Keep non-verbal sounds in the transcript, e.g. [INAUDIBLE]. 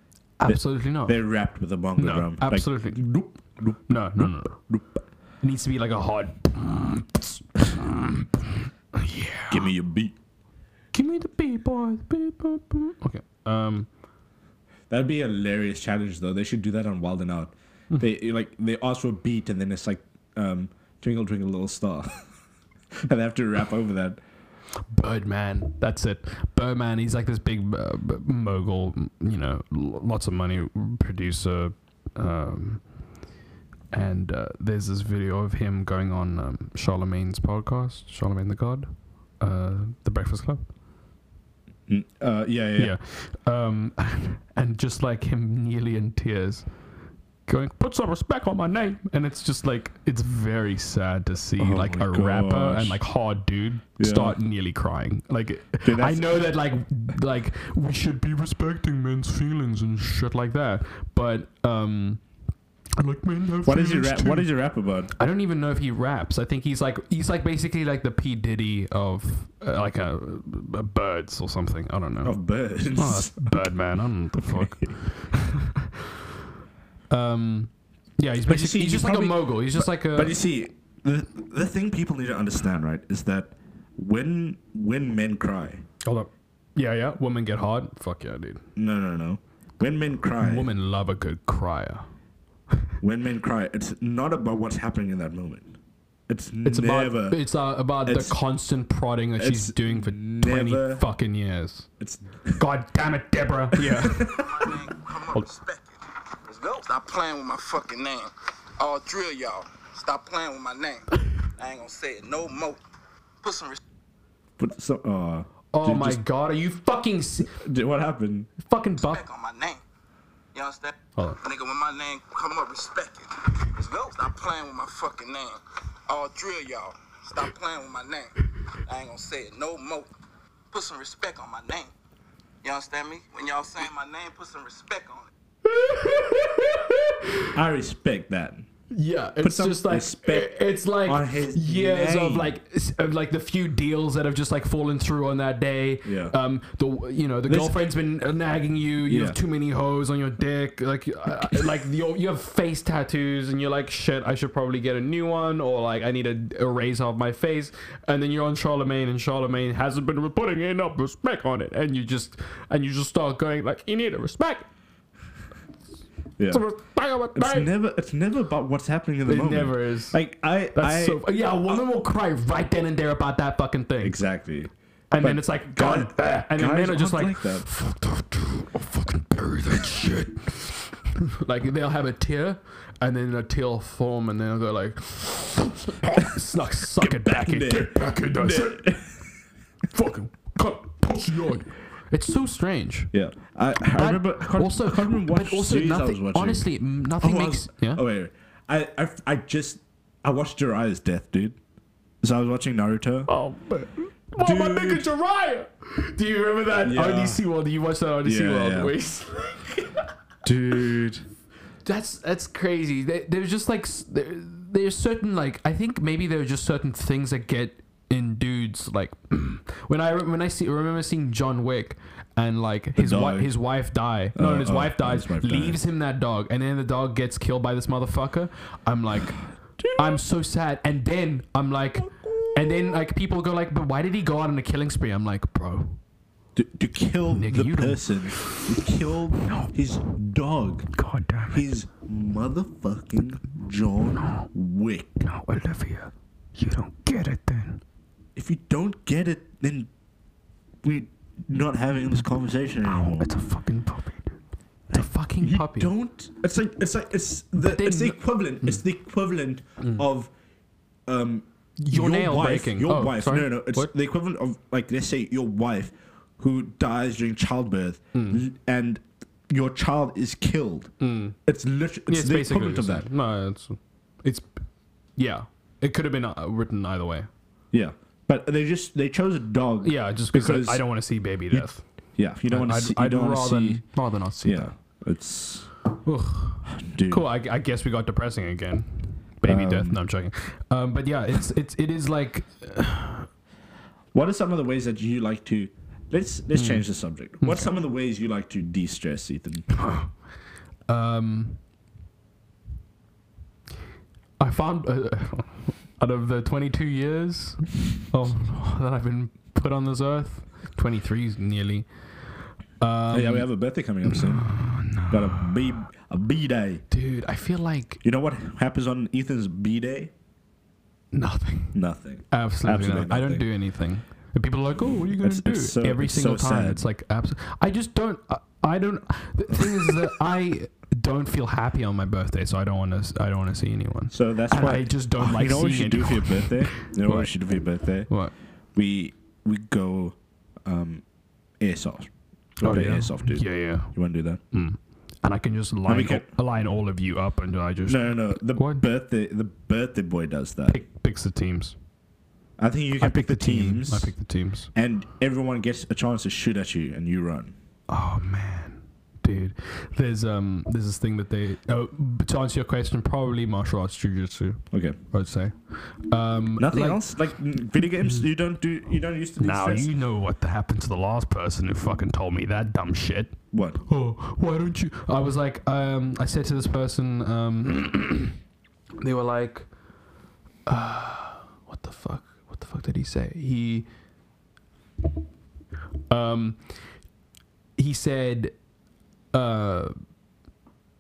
Absolutely not. They rapped with a bongo No, drum. Like, absolutely. doop, doop, No, no, no. no. doop. It needs to be like a hard. Give me your beat. Give me the beat, boys. Beat, boop, boop. Okay. Um. That'd be a hilarious challenge though. They should do that on Wild and Out. Mm. They like they ask for a beat and then it's like um, twinkle twinkle little star. [LAUGHS] and they have to rap over that. Birdman. That's it. Birdman. He's like this big uh, b- mogul, you know, l- lots of money producer. Um, and uh, there's this video of him going on um, Charlemagne's podcast, Charlemagne the God, uh, The Breakfast Club. Mm, Uh, yeah, yeah, yeah. Yeah. Um, [LAUGHS] and just like him nearly in tears. Going, put some respect on my name, and it's just like it's very sad to see Oh like my a rapper gosh. and like hard dude Yeah. start nearly crying. Like Dude, I that's- know that like like we should be respecting men's feelings and shit like that, but um, like men have What is your feelings rap? too. What is your rap about? I don't even know if he raps. I think he's like he's like basically like the P Diddy of uh, like a, a birds or something. I don't know. Of birds. Oh, [LAUGHS] that's Birdman. I don't know what the fuck. um, yeah, he's But you basically, see, he's you just probably- like a mogul. He's just like a. But you see, the the thing people need to understand, right, is that when when men cry, hold up. Yeah, yeah. Women get hard. Fuck yeah, dude. no, no, no, when men cry, Women love a good crier. when men cry, it's not about what's happening in that moment. It's, It's never, about it's uh, about It's- the constant prodding that she's it's doing for never- twenty fucking years. it's [LAUGHS] God damn it, Deborah. Yeah. Come on, respect it. Let's go. Stop playing with my fucking name. I'll drill y'all. Stop playing with my name. I ain't gonna say it no more. Put some respect. but so. Uh, oh ju- my just- god, are you fucking s- ju- what happened? fucking buff? respect on my name. You understand? Hold on. Nigga, when my name come up, respect it. Let's go. Stop playing with my fucking name. I'll drill y'all. Stop playing with my name. I ain't gonna say it no more. Put some respect on my name. You understand me? When y'all saying my name, put some respect on it. I respect that. Yeah, it's some just like respect it- it's like on his years of name. like s- of like the few deals that have just like fallen through on that day. Yeah. Um. The you know the This- girlfriend's been nagging you. You Yeah. have too many hoes on your dick. Like uh, like you you have face tattoos and you're like shit. I should probably get a new one or like I need to erase off my face. And then you're on Charlemagne and Charlemagne hasn't been putting enough respect on it. And you just and you just start going like you need to respect. Yeah. Some respect on my It's name." never it's never about what's happening in the It moment. never is. Like I That's I uh, so. Yeah, a woman will cry right then and there about that fucking [LAUGHS] thing. exactly. but And then it's like gone. guys- uh, and then guys men are just aren't like, like that. [LAUGHS] fuck that dude. I'll fucking bury that shit. [LAUGHS] like they'll have a tear, and then a tear will form, and then they'll go like, suck, suck it back in, in there. get back in there, shit. fucking cut, pussy on. It's so strange. Yeah. I, I remember I can't, also, I can't remember what but also series nothing. I was watching. Honestly, oh, nothing I makes. was- Yeah. oh wait, wait. I, I I just I watched Jiraiya's death, dude. So I was watching Naruto. Oh, but what am I Dude. making Jiraiya? Do you remember that Yeah. RDC World? Do you watch that RDC Yeah, World? yeah. where he's- [LAUGHS] Dude. that's that's crazy. There- There's just like s- there, there's certain like I think maybe there are just certain things that get in dudes like [CLEARS THROAT] when I when I see remember seeing John Wick and like his dog. wife his wife die no Oh, his oh, wife dies his wife died. leaves him that dog and then the dog gets killed by this motherfucker I'm like I'm so sad and then I'm like and then like people go like but why did he go out on a killing spree I'm like bro To, to kill Nigga, the you don't- person. He killed his dog. god damn His motherfucking John Wick. no Olivia you don't get it then If you don't get it, then we're not having this conversation anymore. It's a fucking puppy, dude. It's a fucking You puppy. don't. It's like it's like it's the they it's the kn- equivalent. It's the equivalent of um Your Hmm. nail wife, breaking. Your Oh, wife. sorry. No, no. It's What? the equivalent of like let's say your wife who dies during childbirth Hmm. l- and your child is killed. It's literally it's, Yeah, the Hmm. basically equivalent of the that. same. No, it's it's yeah. It could have been uh, written either way. Yeah. But they just they chose a dog. Yeah, just because, Because I don't want to see baby death. Yeah. You don't want to I'd, see. You I'd don't want rather to see. rather not see. Yeah. that. It's Ugh. dude. Cool. I, I guess we got depressing again. Baby death. No, I'm joking. Um, but yeah, it's it's it is like What are some of the ways that you like to? Let's Hmm. let's change the subject. What's some of the ways you like to de-stress, Ethan? um, I found uh, [LAUGHS] out of the 22 years of, that I've been put on this earth, 23 is nearly. Um, yeah, we have a birthday coming up soon. Got a B a B day. dude, I feel like You know what happens on Ethan's B day? nothing. Nothing. Uh, Absolutely, Absolutely nothing. I don't nothing. do anything. And people are like, "Oh, what are you going It's- to do?" it's so- Every it's single so time, sad. it's like absolutely. I just don't. I, I don't. The thing is that I don't feel happy on my birthday, so I don't want to. I don't want to see anyone. So that's And why I just [LAUGHS] don't You like know what we seeing should do for your anyone. [LAUGHS] birthday? You know what we What? should do for your birthday? What? We we go um airsoft. We play airsoft, dude. Oh, Yeah, Mm. yeah. You want to do that? And I can just line, can- line all of you up, and I just No, no, no. The What? birthday the birthday boy does that. pick, picks the teams. I think you can pick the team. teams, I pick the teams. and everyone gets a chance to shoot at you, and you run. Oh man, dude, there's um, there's this thing that they. Oh, but to answer your question, probably martial arts, jujitsu. Okay. I'd say. Um, Nothing like- else like mm, video games. You don't do. You don't use to. Now de-stress? you know what happened to the last person who fucking told me that dumb shit. what? Oh, why don't you? I was like, um, I said to this person, um, [CLEARS THROAT] they were like, uh, what the fuck? What the fuck did he say? He, um, he said, uh,